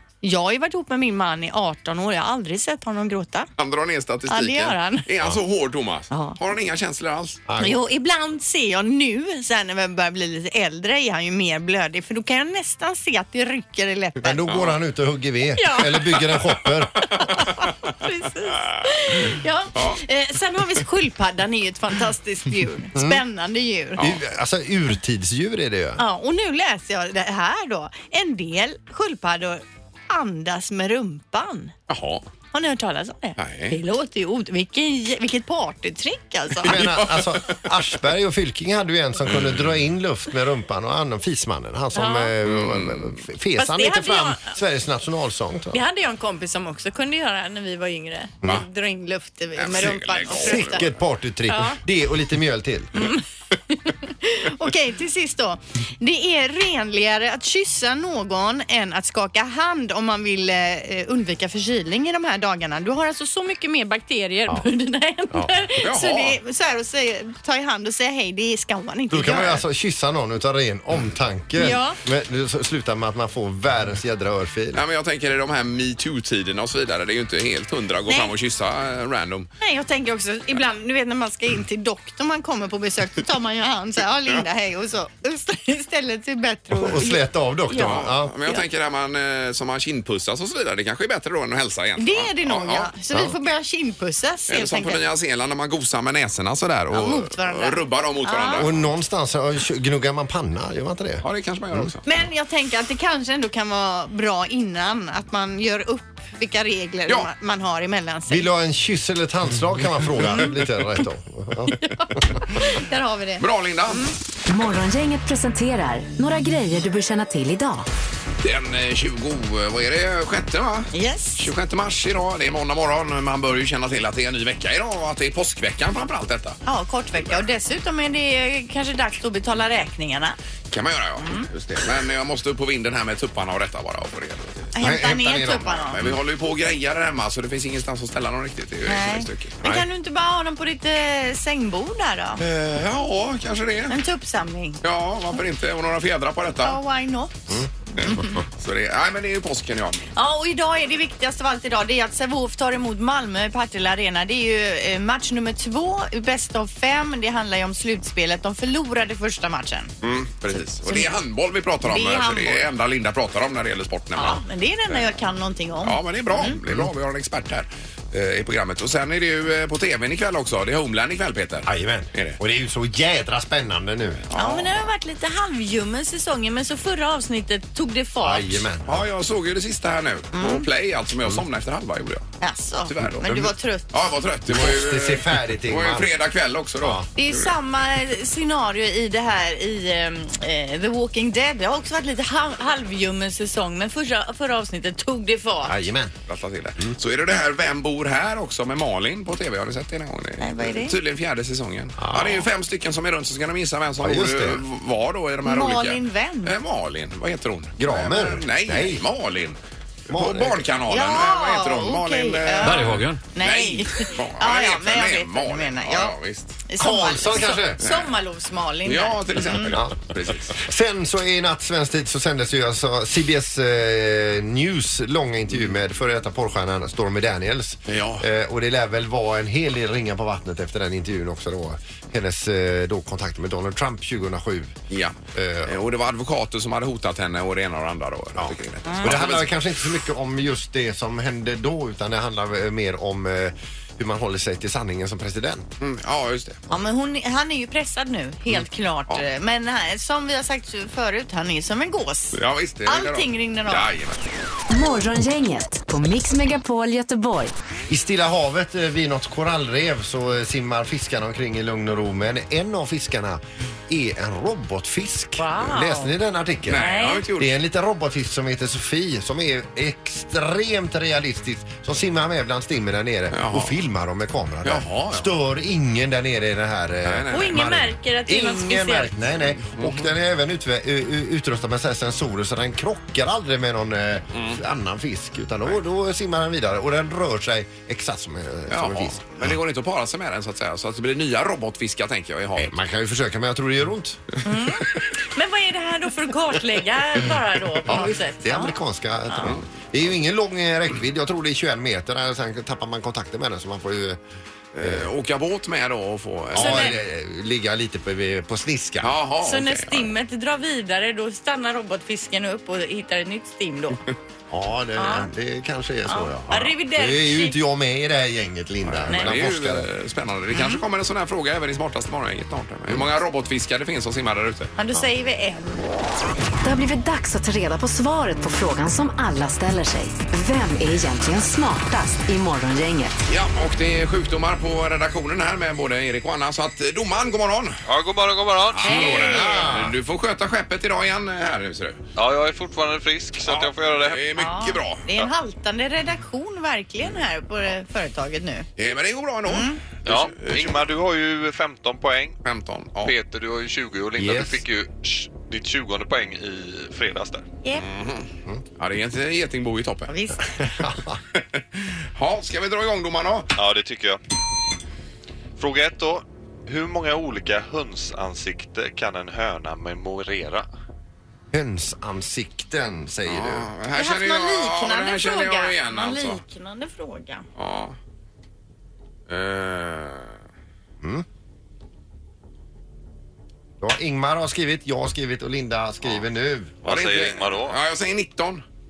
Jag har ju varit ihop med min man i 18 år, jag har aldrig sett honom gråta. Han drar ner statistiken. Ja, det gör han. Är han så hård, Thomas? Ja. Har han inga känslor alls? Jo, ibland ser jag nu, sen när vi börjar bli lite äldre, är han ju mer blödig för då kan jag nästan se att det rycker i läppen. Men då går han ut och hugger ved Ja. eller bygger en shopper. Precis. Ja. Eh, sen har vi sköldpaddan, är ju ett fantastiskt djur. Mm. Spännande djur. Ur- Alltså urtidsdjur är det ju. Ja, och nu läser jag det här då. En del sköldpaddor andas med rumpan. Jaha. Har ni hört talas om det? Nej. Det låter ju ot- vilken, jä- Vilket partytrick alltså. Jag menar, alltså, Aschberg och Fylking hade ju en som kunde dra in luft med rumpan och annan fismannen. Han som Ja. Mm. eh, fes Fast han det inte hade fram jag- Sveriges nationalsång. tror Det jag. hade jag en kompis som också kunde göra när vi var yngre. Va? Dra in luft med men rumpan. lägg och av. pressa. Säkert partytrick. Ja. Mm. Det och lite mjöl till. Okej, till sist då. Det är renligare att kyssa någon än att skaka hand om man vill eh, undvika förkylning i de här dagarna. Du har alltså så mycket mer bakterier på dina händer. Jaha. Så det är så här att säga, ta i hand och säga hej, det ska man inte Då kan man ju göra. alltså kyssa någon utan ren omtanke. Ja. Men det s- slutar med att man får världens jädra örfil. Nej, men jag tänker i de här metoo-tiderna och så vidare. Det är ju inte helt hundra att gå Nej. fram och kyssa eh, random. Nej, jag tänker också ibland, du vet när man ska in till doktorn man kommer på besök, då tar man ju hand så här, ja Linda hej och så istället är det bättre att- Och släta av doktorn. Ja. Ja. Men jag tänker att man eh, som man kindpussas och så vidare. Det kanske är bättre då än att hälsa Det egentligen. va? är det nog ja. Så vi får börja kindpussas Eller helt som på enkelt. Nya Zeeland när man gosar med näsorna sådär och, Ja, mot varandra. och rubbar dem mot Ja. varandra. Och någonstans ja, gnuggar man panna, gör man inte det? Ja, det kanske man gör också. Men jag tänker att det kanske ändå kan vara bra innan att man gör upp vilka regler Ja. ma- man har emellan sig. Vill du ha en kyss eller ett handslag kan man fråga lite rätt om. Ja. Där har vi det. Bra Linda! Mm. Morgongänget presenterar några grejer du bör känna till idag. Den eh, 20, eh, vad är det, sjätte va? Yes. 26 mars idag, det är måndag morgon. Man bör ju känna till att det är en ny vecka idag och att det är påskveckan framförallt detta. Ja, kort vecka och dessutom är det kanske dags att betala räkningarna. kan man göra ja. Mm. Just det. Men jag måste upp på vinden här med tupparna och detta bara. Och på det. Hämta hämta ner ner dem. tupparna. Men vi håller ju på och grejar här hemma så det finns ingenstans att ställa dem riktigt. Det är ju Nej. stökigt. Men Nej. kan du inte bara ha dem på ditt eh, sängbord där då? Eh, Ja, kanske det. En tuppsamling. Ja, varför inte? Och några fjädrar på detta. Mm. Ja, why not? Så det, nej, men det är ju påsken ja. Ja, och idag är det viktigaste av allt idag, det är att Sävehof tar emot Malmö i Partille Arena. Det är ju eh, match nummer två, bäst av fem. Det handlar ju om slutspelet. De förlorade första matchen. Mm, precis. Och det är handboll vi pratar om. Det är eh, för det är det handboll. enda Linda pratar om när det gäller sport. Ja, Mm. Ja. men det är det enda jag kan någonting om. ja, men det är bra. Det är bra. Vi har en expert här. eh, i programmet. Och sen är det ju eh, på tvn ikväll också. Det är Homeland ikväll Peter. Jajamän. Är det? Och det är ju så jädra spännande nu. Ja, men det har varit lite halvljummen säsongen, men så förra avsnittet tog det fart. Jajamän. Ja, jag såg ju det sista här nu. Mm. På play alltså, men jag somnade efter halva gjorde jag. Alltså, Tyvärr då. men du var trött. Ja, jag var trött. Det var ju, Måste se färdigt, det var ju Ingmar. fredag kväll också då. Ja. Det är ju samma scenario i det här i ehm, eh, The Walking Dead. Det har också varit lite ha- halvljummen säsong, men förra, förra avsnittet tog det fart. Jajamän. Rassla till det. Så är det det här Vem bor här också med Malin på TV. Har ni sett det någon gång? Nej, vad är det? Tydligen fjärde säsongen. Ja. det är ju fem stycken som är runt så ska de gissa vem som Ja, just bor, det. eh, var då i de här Malin olika... vem? Eh, Malin, vad heter hon? Gramer? Eh, Nej, Nej. Malin. Malin. På Barnkanalen. Ja, eh, vad heter hon? okej. Malin... eh, Ja. Berghagen. Nej. Ja, ja, jag ja, vet men vem jag det är. vet vad du Malin. menar. Ja, Ja. ja, visst. Karlsson kanske? Sommarlovsmalin. Ja, till exempel. Ja, Ja. precis. Sen så i natt svensk tid så sändes ju alltså CBS eh, News långa intervju med före detta porrstjärnan Stormy Daniels. Ja. Eh, och det lär väl vara en hel del ringar på vattnet efter den intervjun också då. Hennes eh, då kontakt med Donald Trump 2007. Ja. Eh, Eh, Och det var advokater som hade hotat henne och det ena och det andra då. runt omkring detta. Och det handlar kanske inte så mycket om just det som hände då utan det handlar eh, mer om eh, hur man håller sig till sanningen som president. Mm, Ja, just det. Ja, men hon, han är ju pressad nu, helt klart. Mm. Ja. Men eh, som vi har sagt förut, han är som en gås. Ja, visst, det Allting rinner av. Jajamän. Morgongänget på Mix Megapol Göteborg. I Stilla havet eh, vid något korallrev så eh, simmar fiskarna omkring i lugn och ro men en av fiskarna är en robotfisk. Wow. Läste ni den artikeln? Nej, jag har inte gjort Det är en liten robotfisk som heter Sofie som är extremt realistisk som simmar med bland stimmen där nere Jaha. och filmar dem med kameran. där. Jaha, ja. Stör ingen där nere i den här eh, nej, Mhm. nej. Och ingen marinen. märker att det är något Ingen speciellt. märker, nej nej. Och den är även utve- u- u- utrustad med så här sensorer så den krockar aldrig med någon eh, Mm. annan fisk utan då, då simmar den vidare och den rör sig exakt som, eh, som en Jaha, fisk. men det går inte att para sig med den så att säga. Så att det blir nya robotfiskar tänker jag i havet. Eh, Man kan ju försöka men jag tror det gör ont. Men vad är det här då för att kartlägga bara då på något sätt? Det är Ja. amerikanska. tror jag. Det är ju ingen lång eh, räckvidd. Jag tror det är 21 meter. där Sen tappar man kontakten med den så man får ju eh, Eh, åka båt med då och få... ja, när- eh, ligga lite på, på sniskan. Jaha, Så när okej. stimmet drar vidare då stannar robotfisken upp och hittar ett nytt stim då? Ja, det, det kanske är så ja. Det Arrivederci. är ju inte jag med i det här gänget Linda. Men mellan det är ju forskare. Mm. eh, spännande. Det kanske Mm. kommer en sån här fråga även i smartaste morgongänget snart. Hur många robotfiskar det finns som simmar där ute? Ja, då säger vi en. Det har blivit dags att ta reda på svaret på frågan som alla ställer sig. Vem är egentligen smartast i Morgongänget? Ja, och det är sjukdomar på redaktionen här med både Erik och Anna. Så att eh, domaren, god morgon! Ja, god morgon, god morgon. Ja, Du får sköta skeppet idag igen eh, här nu ser du. Ja, jag är fortfarande frisk så att jag får göra det. Det är mycket bra. Det är en haltande redaktion verkligen här på eh, företaget nu. Eh, Men det går bra ändå. Ja, Ingmar, du har ju 15 poäng. 15. Ja. Peter, du har ju 20 och Linda, Yes. du fick ju sh- ditt 20 poäng i fredags där. Yep. ja, det är inte getingbo i toppen. Visst. Ja, ska vi dra igång domaren då? Ja, det tycker jag. Fråga ett då. Hur många olika hönsansikte kan en höna memorera? Hönsansikten säger du. Ja, här Jag har haft känner jag, någon ja, den liknande här känner fråga. jag igen Någon alltså. liknande fråga. Ja. Eh, Ja, Ingmar har skrivit, jag har skrivit och Linda skriver nu. var Vad det säger inte- Ingmar då? Ja, jag säger 19.